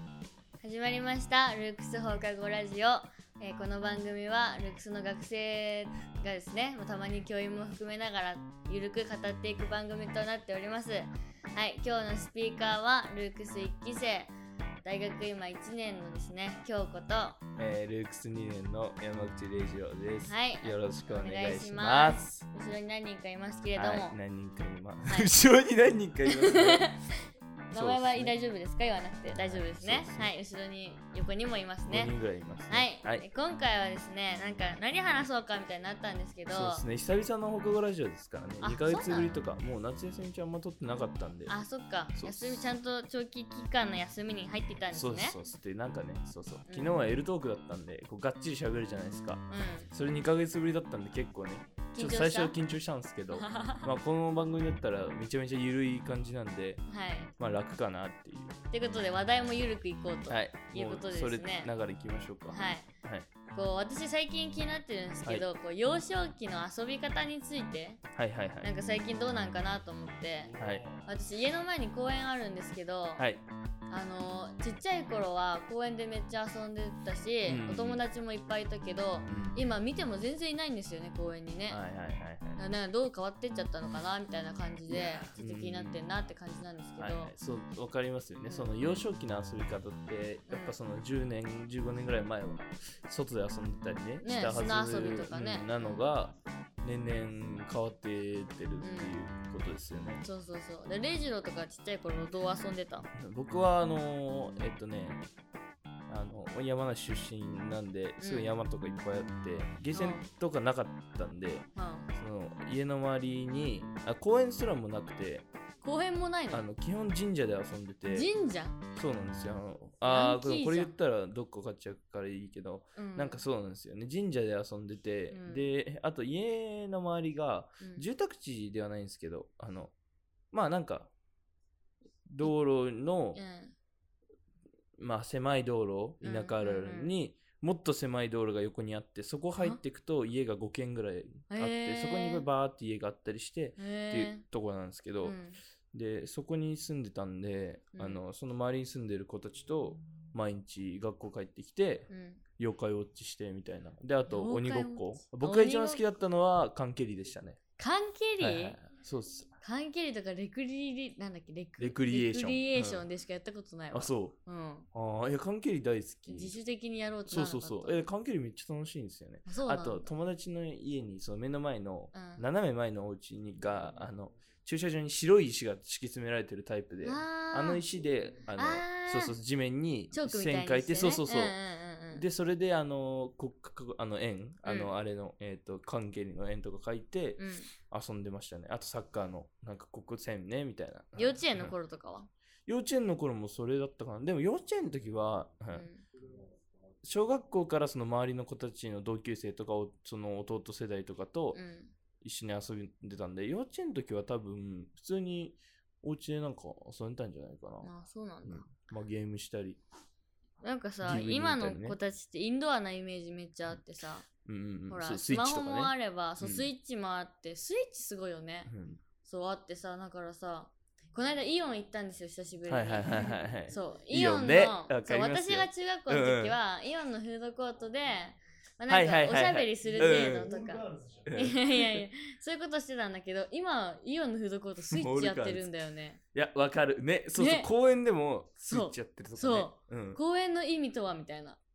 始まりましたルークス放課後ラジオ、えーこの番組はルークスの学生がですねまあたまに教員も含めながらゆるく語っていく番組となっておりますはい今日のスピーカーはルークス1期生大学今1年のですね京子とはえー、ルークス2年の山口レジオです。はいよろしくおお願願いいししまます。後ろに何人かいますけれども、はい、何人かいます。はい後ろに何人かいますね。名前はそうですね大丈夫ですか言わなくて大丈夫ですはいねそうですねはい後ろに横にもいます5 ね人ぐらいいますはねい、。で今回はですねなんか何話そうかみたいになったんですけどそうですね。久々の放課後ラジオですからね。あ2ヶ月ぶりとか、もう夏休み中あんま撮ってなかったんで。あそっかそうっす休みちゃんと長期期間の休みに入っていたんですそうねですそうですでなんかねそうそう昨日は L トークだったんでこうがっちり喋るじゃないですかうそれ2ヶ月ぶりだったんで結構ねちょっと最初は緊張したんですけ どまあこの番組だったらめちゃめちゃ緩い感じなんでん はいまあ楽かなっていうということで話題もゆるくいこうとはい、いいうことですねもうそれ流れいきましょうか。はい。こう私最近気になってるんですけど、こう幼少期の遊び方についてはいはいなんか最近どうなんかなと思ってはい。はい。私家の前に公園あるんですけど、はい。あのちっちゃい頃は公園でめっちゃ遊んでたし、うんお友達もいっぱいいたけど今見ても全然いないんですよね公園にね、はいはいはいはなんかどう変わってっちゃったのかなみたいな感じいでやちょっと気になってんなって感じなんですけい。ど、はいはい、そうわかりますようんね、その幼少期の遊び方って、やっぱその10年、15年ぐらい前は外で遊んでたりね、ねしたはず砂遊びとかねうんなのが、年々変わってってるっていうことですよね。そうそうそうでレイジローとかちっちゃい頃どう遊んでた僕はあのーえっとねあの山梨出身なんですごい山とかいっぱいあって、ゲーセンとかなかったんで、うんその家の周りにあ公園すらもなくて公園もないのあの基本神社で遊んでて神社、そうなんですよあのあヤンキーじゃんーでもこれ言ったらどっか買っちゃうからいいけど、うんなんかそうなんですよね神社で遊んでて、うんであと家の周りがうん住宅地ではないんですけどあのまあなんか道路の、うんまあ、狭い道う路ん田舎あるあるに、もっと狭い道路が横にあってそこ入っていくと家が5軒ぐらいあって、へーそこにバーって家があったりして、っていへうところなんですけえうど、んでそこに住んでたんで、うんあのその周りに住んでる子たちと毎日学校帰ってきて、うん妖怪ウォッチしてみたいなであと妖鬼怪ウごォッっチこ僕が一番好きだったのは缶蹴りでしたね缶蹴り、はいはいそうっす缶蹴りとかレクリリなんだっけレクレクリエーシレョンクリエーションでしかやったことないわ、、あそうん、うあーいや缶蹴り大好自き主的にやろうとそなうらなかそうったそうえ缶蹴りめっちゃ楽しいんですよねあそうなあんだと友達の家にその目の前の、うん斜め前のお家にがあの駐車場に白い石が敷き詰められてるタイプであーあの石であのあーそうそう地面にチョークみたいにし線て、書ね、いてそうそうそんう、んうんうんでそれであのここあの円あうの、んあれのえっ、と関係の円とか書いてうん遊んでましたね、あとサッカーのなんかここ線ねみたいな幼稚園のうん頃とかは、幼稚園の頃もそれだったかなでも幼稚園の時は、うんうん小学校からその周りの子たちの同級生とかおその弟世代とかとうん一緒に遊んでたんで、幼稚園の時は多分普通にお家でなんか遊んでたんじゃないかな、あそうなんだ、うんまあゲームしたりなんかさ、 DVD みたい今なねの子たちってインドアなイメージめっちゃあってさ、うんうんうんほらそうスマホもあねればそう、うんスイッチもあってスイッチすごいよね、そうあってさだからさこの間イオン行ったんですよ久しぶうりん、に、はいはいはいはいはいそうイイオオンのンねわかそうります私よが中学校の時は、イオンのフードコートで、まあ、なはんいはいかはおいはしゃいべりする程度とか、うんいやいやいやそういうことしてたんだけど今イオンのフードコートスイッチやってるんだよねいや、わかる。ね、そうそう、ね公園でもスイッチやってるとかね。。そうん。公園の意味とはみたいな